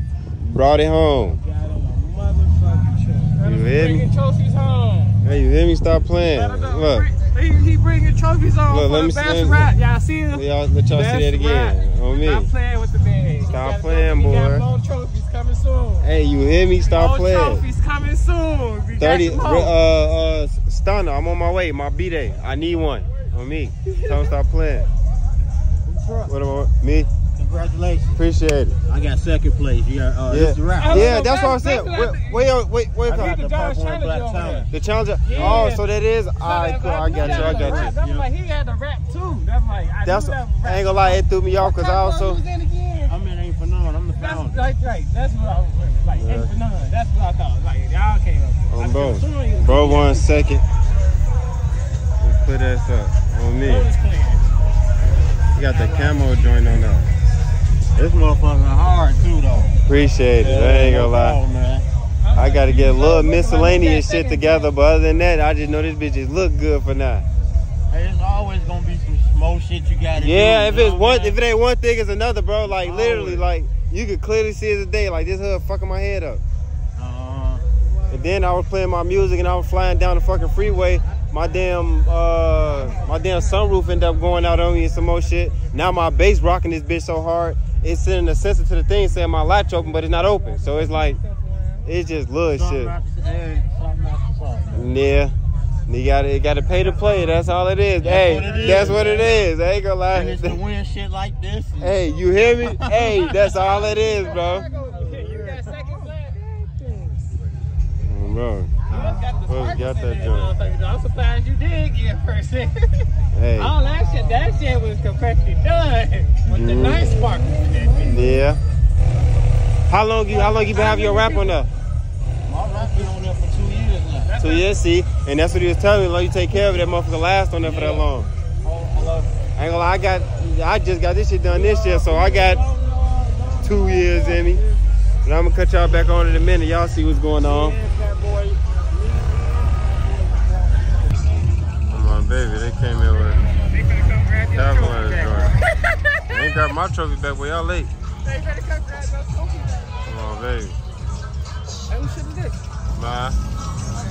brought it home. Got on my motherfucking truck. You hear me? Trophies home. Hey, you hear me? Stop playing. Let 'em know. Look, He, he bringing trophies home Look, for let the me see- best let me- rap. Y'all see him? y'all, let y'all see that again on me. Stop playing with the man. Stop playing, boy. more trophies coming soon. Hey, you hear me? Stop more playing. trophies coming soon. We 30, some uh, uh, Stunner, I'm on my way. My B day. I need one on me. Tell him stop playing. What about me? Congratulations. Appreciate it. I got second place. You got, uh, Yeah. this is a wrap. Oh, Yeah, that's what I said. that's Wait, wait, wait, wait, I the the Dodge Challenger black over there. Challenger. The challenger. Yeah. Oh, so that is. All So right, that- cool. I knew got you. I got wrap. you. That's like he had the wrap too. That's like I That's. I that was wrap. ain't gonna lie, it threw me off because I also. was in again. I'm in ain't for none. I'm That's like. That's what I was like. Yeah. Ain't for none. That's what I thought. Like y'all came up. with. Oh, bro. could've sworn you was Bro, one second. Let's put that up on me. there. Bonus clan. You got the camo joint on there. This motherfucker hard too though. Appreciate it. I ain't gonna lie. Man. I gotta get a little miscellaneous shit together, but other than that, I just know this bitch just look good for now. Hey, there's always gonna be some small shit you gotta do. Yeah, if it's one, what if it ain't one thing, it's another, bro. Like literally, like you could clearly see it today. Like this hood fucking my head up. Uh, And then I was playing my music and I was flying down the fucking freeway. My damn, uh, my damn sunroof ended up going out on me and some more shit. Now my bass rocking this bitch so hard, it's sending a sensor to the thing saying my latch open, but it's not open. So it's like, it's just little shit. after, hey, something after something. Yeah. You gotta, you gotta pay to play. That's all it is. That's hey, what it is, that's what man. it is. I ain't gonna lie. And it's to lie. win shit like this. hey, you hear me? hey, that's all it is, bro. You got second class. Bro, Who's got that joint? I'm surprised you did get first. hey, All that shit, that shit was perfectly done. With the Mhm. nice sparkle in that bitch. yeah. How long you, how long you been having your wrap on there? My wrap been on there for two years. So yeah, see, and that's what he was telling me. Like you take care of it, that motherfucker last on there for that long. Oh, I love it. I ain't gonna lie, I got, I just got this shit done this year, so I got two years in me. And I'm gonna cut y'all back on in a minute. Y'all see what's going on. Come on, oh, baby, they came in with They better come grab your That trophy was back. Ain't got my trophy back, but y'all late. They better come grab your trophy back. Oh, come on, baby. Hey, we should've did. Bye.